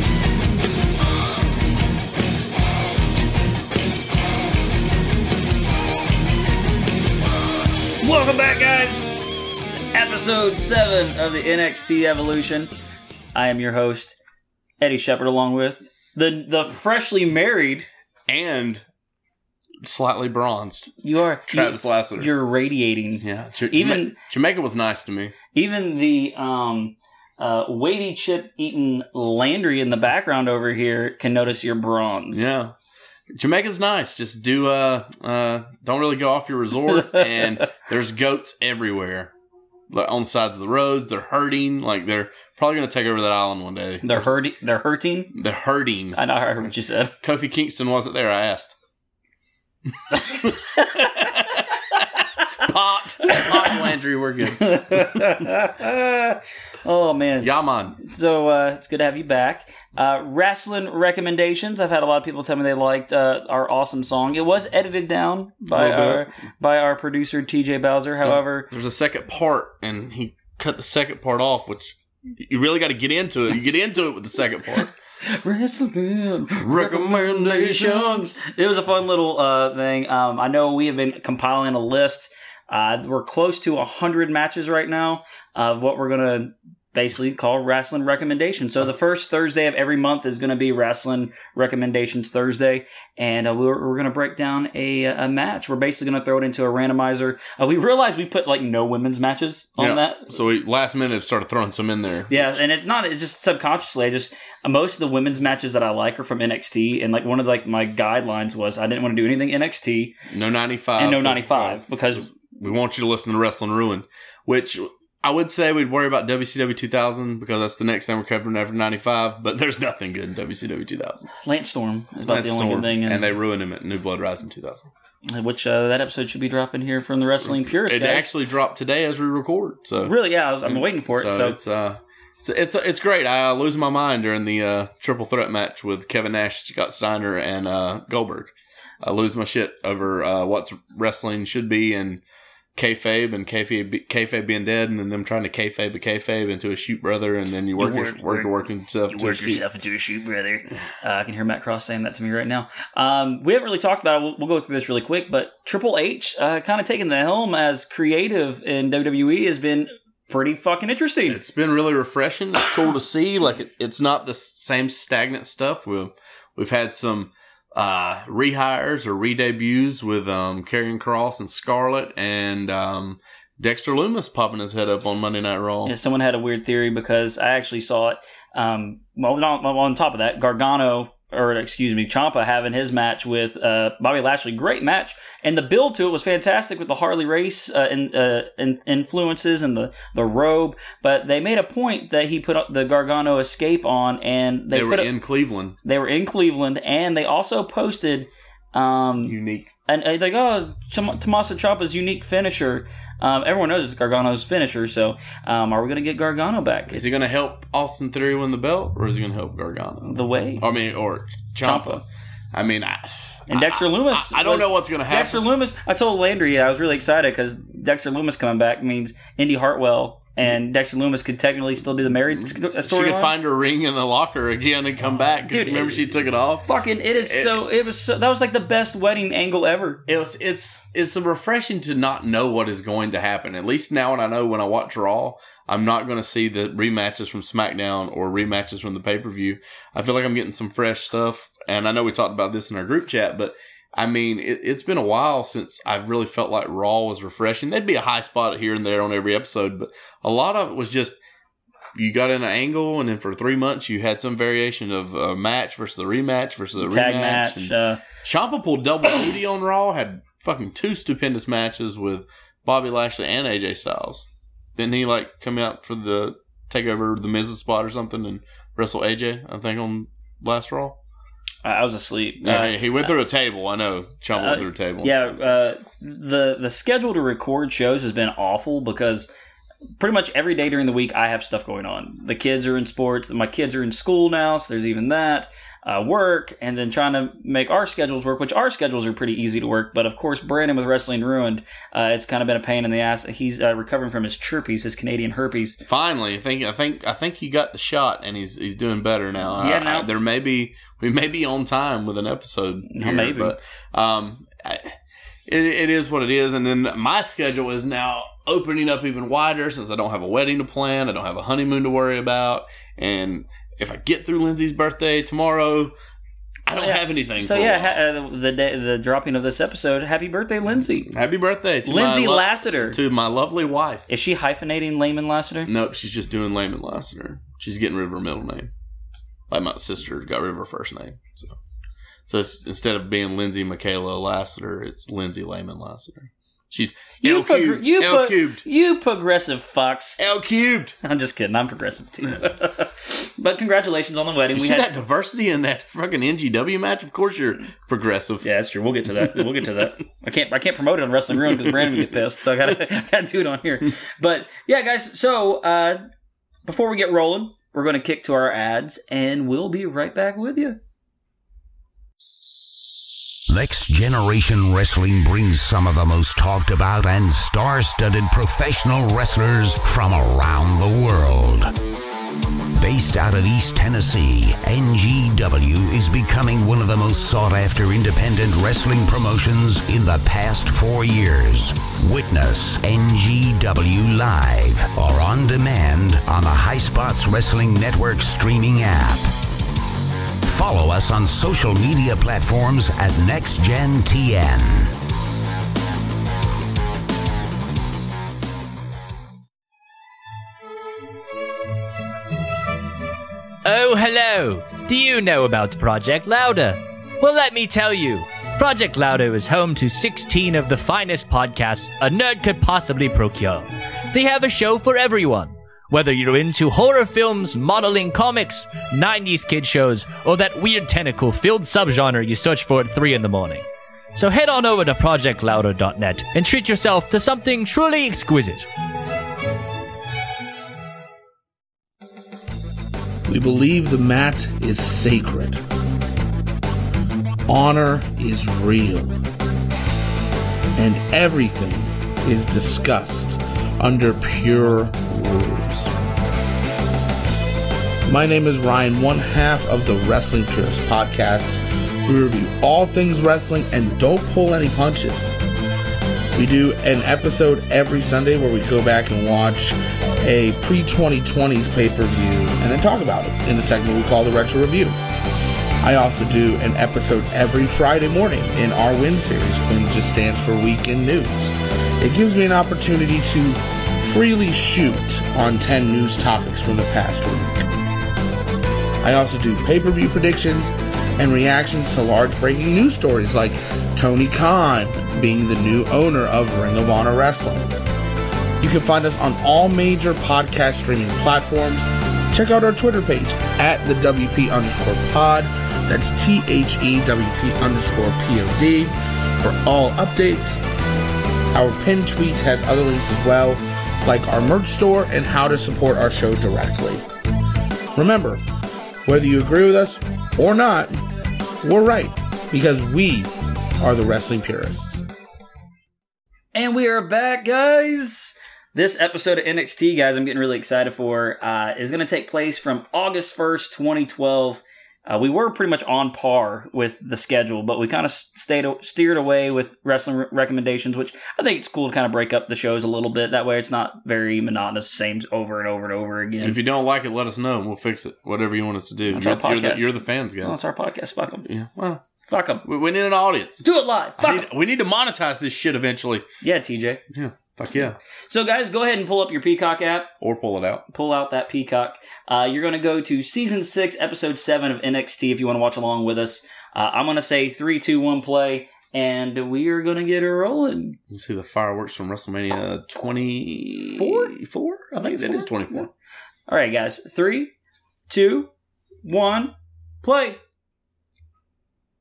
Welcome back, guys, to episode 7 of the NXT Evolution. I am your host, Eddie Shepard, along with the the freshly married. and slightly bronzed You are Travis Lassiter. You, are radiating. yeah, Ja- Even- Jama- Jamaica was nice to me. Even the um, uh, weighty chip eating Landry in the background over here can notice your bronze. Yeah, Jamaica's nice. Just do uh uh don't really go off your resort, and there's goats everywhere like, on the sides of the roads. They're herding. Like they're probably gonna take over that island one day. They're hurting. They're hurting. They're herding. I know. I heard what you said. Kofi Kingston wasn't there. I asked. Popped. Popped Landry. We're good. oh man. Yaman. So uh, it's good to have you back. Uh, wrestling recommendations. I've had a lot of people tell me they liked uh, our awesome song. It was edited down by Little bit. our by our producer TJ Bowser. However, there's a second part and he cut the second part off which you really got to get into it you get into it with the second part wrestling recommendations. It was a fun little uh, thing. Um, I know we have been compiling a list. Uh, we're close to hundred matches right now of what we're gonna basically call wrestling recommendations. So the first Thursday of every month is gonna be wrestling recommendations Thursday, and uh, we're, we're gonna break down a, a match. We're basically gonna throw it into a randomizer. Uh, we realized we put like no women's matches on Yeah. that, so we last minute started throwing some in there yeah, and it's not. It's just subconsciously. I just most of the women's matches that I like are from NXT, and like one of like my guidelines was I didn't want to do anything NXT no 95 and no ninety five because we want you to listen to wrestling ruin which i would say we'd worry about wcw 2000 because that's the next time we're covering after 95 but there's nothing good in wcw 2000 Lance Storm is about Lance the only Storm, good thing, and and, they ruined him at new blood rise in 2000 which uh, that episode should be dropping here from the wrestling purist. it guys. actually dropped today as we record so really, yeah, I was, I'm waiting for it. So, So, it's uh, it's, it's it's great. I lose my mind during the uh, triple threat match with Kevin Nash, Scott Steiner, and uh, Goldberg. I lose my shit over uh, what's wrestling should be and kayfabe and kayfabe, be- kayfabe being dead, and then them trying to kayfabe a kayfabe into a shoot brother, and then you work your, work- work your work- working yourself You to a worked shoot. yourself into a shoot, brother. Uh, I can hear Matt Cross saying that to me right now. Um, we haven't really talked about it. We'll, we'll go through this really quick, but Triple H uh, kind of taking the helm as creative in WWE has been pretty fucking interesting. It's been really refreshing. It's cool to see. Like it, it's not the same stagnant stuff. We've we've had some uh, rehires or redebuts with um, Karrion Cross and Scarlett and um, Dexter Loomis popping his head up on Monday Night Raw. Yeah, someone had a weird theory because I actually saw it. Um, well, not, well, on top of that, Gargano or excuse me, Champa having his match with uh, Bobby Lashley, great match, and the build to it was fantastic with the Harley race uh, in, uh, in, influences and the the robe. But they made a point that he put the Gargano escape on, and they they, were put a- in Cleveland. they were in Cleveland, and they also posted. Um, Unique. and uh, like oh Cham- Tommaso Ciampa's unique finisher. Um, everyone knows it's Gargano's finisher, so um, are we going to get Gargano back? Is Is he going to help Austin Theory win the belt, or is he going to help Gargano? the way I mean, or Champa. Ciampa. I mean, I, and Dexter Loomis. I, I don't was- know what's going to happen. Dexter Loomis. I told Landry I was really excited because Dexter Loomis coming back means Indy Hartwell and Dexter Loomis could technically still do the married sc- Mm-hmm. she could storyline. find her ring in the locker again and come back. 'cause Dude, remember it- she took it off. Fucking, it is so. It was so. That was like the best wedding angle ever. it was it's it's refreshing to not know what is going to happen. At least now, and I know when I watch Raw, I'm not going to see the rematches from SmackDown or rematches from the pay per view. I feel like I'm getting some fresh stuff, and I know we talked about this in our group chat, but I mean, it, it's been a while since I've really felt like Raw was refreshing. There'd be a high spot here and there on every episode, but a lot of it was just you got in an angle, and then for three months you had some variation of a match versus a rematch versus a Tag rematch. match. and- uh, Ciampa pulled double duty on Raw, had fucking two stupendous matches with Bobby Lashley and AJ Styles. Didn't he like come out for the takeover the Miz's spot or something and wrestle AJ, I think on last Raw? I I was asleep. Yeah, he went through a table, I know. Ciampa Uh, went through a table. Yeah, uh, the the schedule to record shows has been awful because pretty much every day during the week, I have stuff going on. The kids are in sports. My kids are in school now, so there's even that. Uh, work and then trying to make our schedules work, which our schedules are pretty easy to work. But of course, Brandon with Wrestling Ruined, uh, it's kind of been a pain in the ass. He's uh, recovering from his chirpies, his Canadian herpes. Finally, I think I think I think he got the shot, and he's he's doing better now. Yeah, I- now- I- there may be we may be on time with an episode. Yeah, here, maybe. but um, I, it, it is what it is. And then my schedule is now opening up even wider since I don't have a wedding to plan, I don't have a honeymoon to worry about, and if I get through Lindsay's birthday tomorrow, I don't Yeah. have anything. So for a yeah, while. ha- uh, the day, the dropping of this episode, happy birthday, Lindsay. happy birthday to Lindsay my lo- Lassiter. to my lovely wife. Is she hyphenating Lehman Lassiter? Nope, she's just doing Layman Lassiter. She's getting rid of her middle name. Like my sister got rid of her first name. So, so it's, instead of being Lindsay Michaela Lassiter, it's Lindsay Layman Lassiter. She's You L put- cubed. you L put- cubed. You progressive fucks. L cubed. I'm just kidding. I'm progressive too. but congratulations on the wedding. You we see had. that diversity in that fucking NGW match? Of course you're progressive. Yeah, that's true. We'll get to that. We'll get to that. I can't. I can't promote it on Wrestling Ruin because Brandon would get pissed. So I gotta, I gotta do it on here. But yeah, guys. So uh, before we get rolling, we're gonna kick to our ads, and we'll be right back with you. Next Generation Wrestling brings some of the most talked about and star studded professional wrestlers from around the world. Based out of East Tennessee, NGW is becoming one of the most sought after independent wrestling promotions in the past four years. Witness NGW Live or on demand on the High Spots Wrestling Network streaming app. Follow us on social media platforms at NextGenTN. Oh, hello! Do you know about Project Louder? Well, let me tell you. Project Louder is home to 16 of the finest podcasts a nerd could possibly procure. They have a show for everyone. Whether you're into horror films, modeling comics, 90s kid shows, or that weird tentacle filled subgenre you search for at 3 in the morning. So head on over to projectlouder.net and treat yourself to something truly exquisite. We believe the mat is sacred. Honor is real. And everything is discussed under pure rules. My name is Ryan, one half of the Wrestling Purist podcast. We review all things wrestling and don't pull any punches. We do an episode every Sunday where we go back and watch a pre 2020s pay per view and then talk about it in a segment we call the Retro Review. I also do an episode every Friday morning in our WIN series. WIN just stands for Weekend News. It gives me an opportunity to freely shoot on 10 news topics from the past week. I also do pay-per-view predictions and reactions to large breaking news stories like Tony Khan being the new owner of Ring of Honor Wrestling. You can find us on all major podcast streaming platforms. Check out our Twitter page at the WP underscore pod. That's T H E W P underscore P O D for all updates. Our pinned tweet has other links as well, like our merch store and how to support our show directly. Remember, whether you agree with us or not, we're right because we are the wrestling purists. And we are back, guys. This episode of NXT, guys, I'm getting really excited for, uh, is going to take place from August 1st, 2012. Uh, we were pretty much on par with the schedule, but we kind of stayed steered away with wrestling re- recommendations, which I think it's cool to kind of break up the shows a little bit. That way, it's not very monotonous, same over and over and over And again. if you don't like it, let us know and we'll fix it. Whatever you want us to do. That's you're, our you're podcast. the, you're the fans, guys. oh, it's our podcast. Fuck them. yeah. Well, Fuck them. we, we need an audience. Do it live. I Fuck need, 'em. we need to monetize this shit eventually. Yeah, TJ. Yeah. Fuck yeah. So, guys, go ahead and pull up your Peacock app. Or pull it out. pull out that peacock. Uh, you're going to go to season six, episode seven of NXT if you want to watch along with us. Uh, I'm going to say three, two, one, play, and we are going to get it rolling. You see the fireworks from WrestleMania 24? Four? Four? I think that Four? is 24. All right, guys. Three, two, one, play.